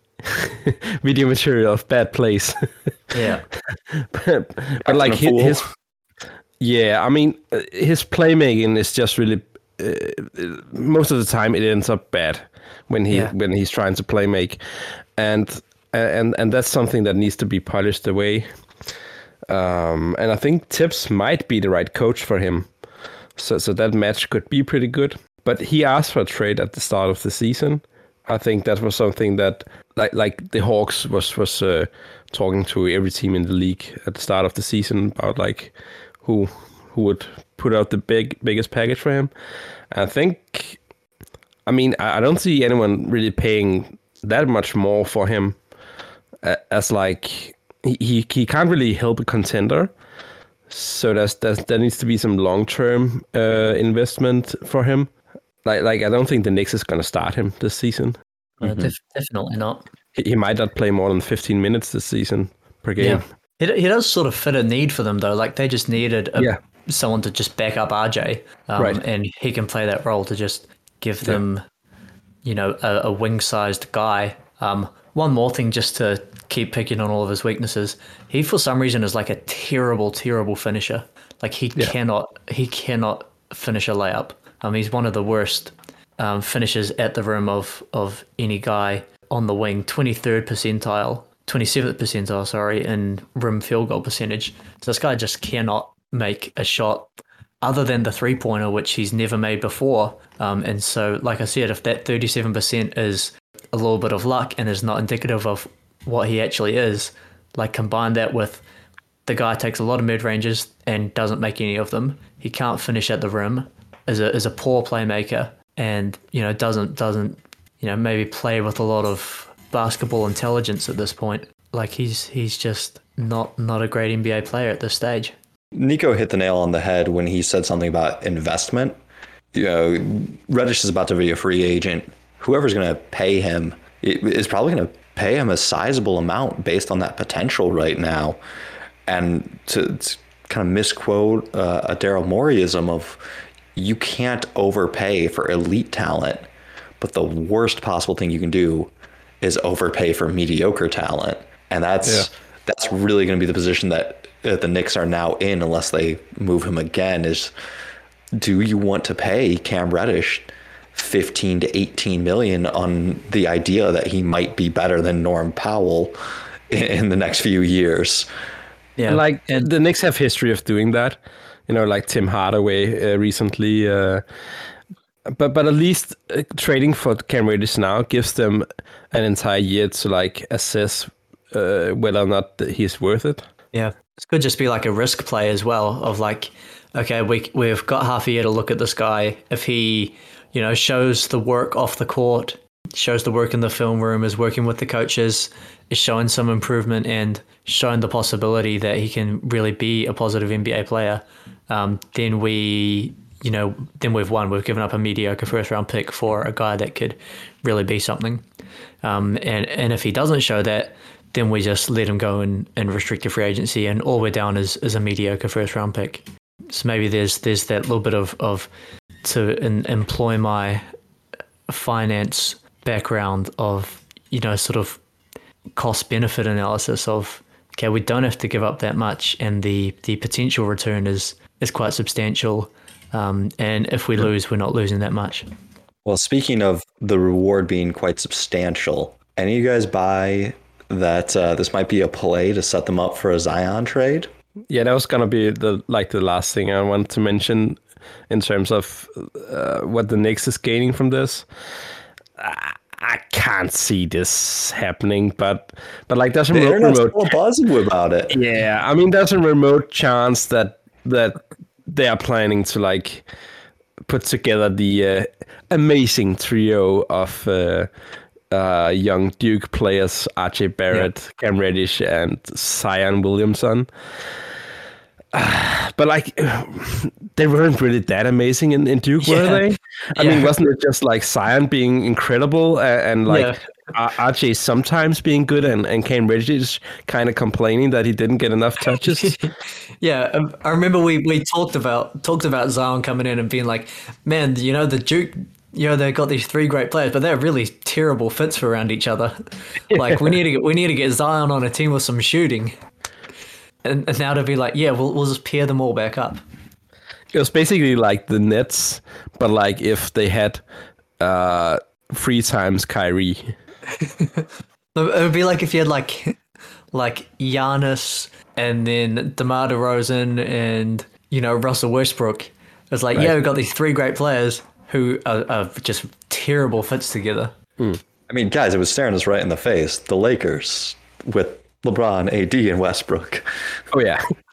video material of bad plays? Yeah. but, but like his, his yeah i mean uh, his playmaking is just really uh, most of the time it ends up bad when he Yeah. when he's trying to play make and and and that's something that needs to be polished away um and i think Thibs might be the right coach for him so so that match could be pretty good but he asked for a trade at the start of the season i think that was something that like like the hawks was was uh, talking to every team in the league at the start of the season about like who who would put out the big biggest package for him i think i mean i I don't see anyone really paying that much more for him a- as like he he, he can't really help a contender so there's, there's there needs to be some long term uh, investment for him. Like like I don't think the Knicks is gonna start him this season. Uh, def- definitely not. He, he might not play more than 15 minutes this season per game. Yeah. He, he does sort of fit a need for them, though. Like, they just needed a, Yeah. someone to just back up RJ. Um, Right. And he can play that role to just give them, you know, a, a wing sized guy. Um, one more thing just to keep picking on all of his weaknesses. He, for some reason, is like a terrible, terrible finisher. Like he cannot he cannot finish a layup. Um, he's one of the worst um, finishes at the rim of of any guy on the wing. Twenty third percentile, twenty seventh percentile, sorry, in rim field goal percentage. So this guy just cannot make a shot other than the three pointer, which he's never made before. Um, and so, like I said, if that 37% is a little bit of luck and is not indicative of what he actually is, like combine that with the guy takes a lot of mid ranges and doesn't make any of them. He can't finish at the rim, is a is a poor playmaker, and you know doesn't doesn't you know maybe play with a lot of basketball intelligence at this point. Like he's he's just not not a great NBA player at this stage. Nico hit the nail on the head when he said something about investment. You know, Reddish is about to be a free agent. Whoever's going to pay him is probably going to pay him a sizable amount based on that potential right now. And to, to kind of misquote uh, a Daryl Moreyism of you can't overpay for elite talent, but the worst possible thing you can do is overpay for mediocre talent. And that's yeah. that's really going to be the position that uh, the Knicks are now in unless they move him again is do you want to pay Cam Reddish 15 to 18 million on the idea that he might be better than Norm Powell in the next few years? Yeah, like and the Knicks have history of doing that. You know, like Tim Hardaway uh, recently. Uh, but but at least uh, trading for Cam Reddish now gives them an entire year to like assess uh, whether or not he's worth it. Yeah, it could just be like a risk play as well. Of like, okay, we we've got half a year to look at this guy. If he, you know, shows the work off the court, shows the work in the film room, is working with the coaches, is showing some improvement and showing the possibility that he can really be a positive NBA player, um, then we, you know, then we've won. We've given up a mediocre first round pick for a guy that could really be something. Um, and and if he doesn't show that, then we just let him go and, and restrict restricted free agency, and all we're down is, is a mediocre first round pick. So maybe there's there's that little bit of, of to in, employ my finance background of you know sort of cost benefit analysis of okay we don't have to give up that much and the the potential return is is quite substantial um, and if we lose we're not losing that much well speaking of the reward being quite substantial any of you guys buy that uh, this might be a play to set them up for a Zion trade. Yeah, that was gonna be the like the last thing I want to mention in terms of uh, what the Knicks is gaining from this. I, I can't see this happening, but but like there's a the remote, remote buzzing about it. Yeah, I mean there's a remote chance that that they are planning to like put together the uh, amazing trio of uh, uh, young Duke players, RJ Barrett, yeah. Cam Reddish, and Zion Williamson. But like, they weren't really that amazing in, in Duke, yeah. were they? I yeah. mean, wasn't it just like Zion being incredible and, and like RJ sometimes being good and, and Cam Reddish kind of complaining that he didn't get enough touches? yeah, um, I remember we, we talked about talked about Zion coming in and being like, man, you know the Duke you know they've got these three great players, but they're really terrible fits for around each other. like we need to get we need to get Zion on a team with some shooting, and, and now to be like, yeah, we'll we'll just pair them all back up. It was basically like the Nets, but like if they had uh three times Kyrie. it would be like if you had like like Giannis and then DeMar DeRozan and you know Russell Westbrook. It's like right. yeah, we've got these three great players who are, are just terrible fits together. Mm. I mean, guys, it was staring us right in the face. The Lakers with LeBron, AD, and Westbrook. Oh yeah,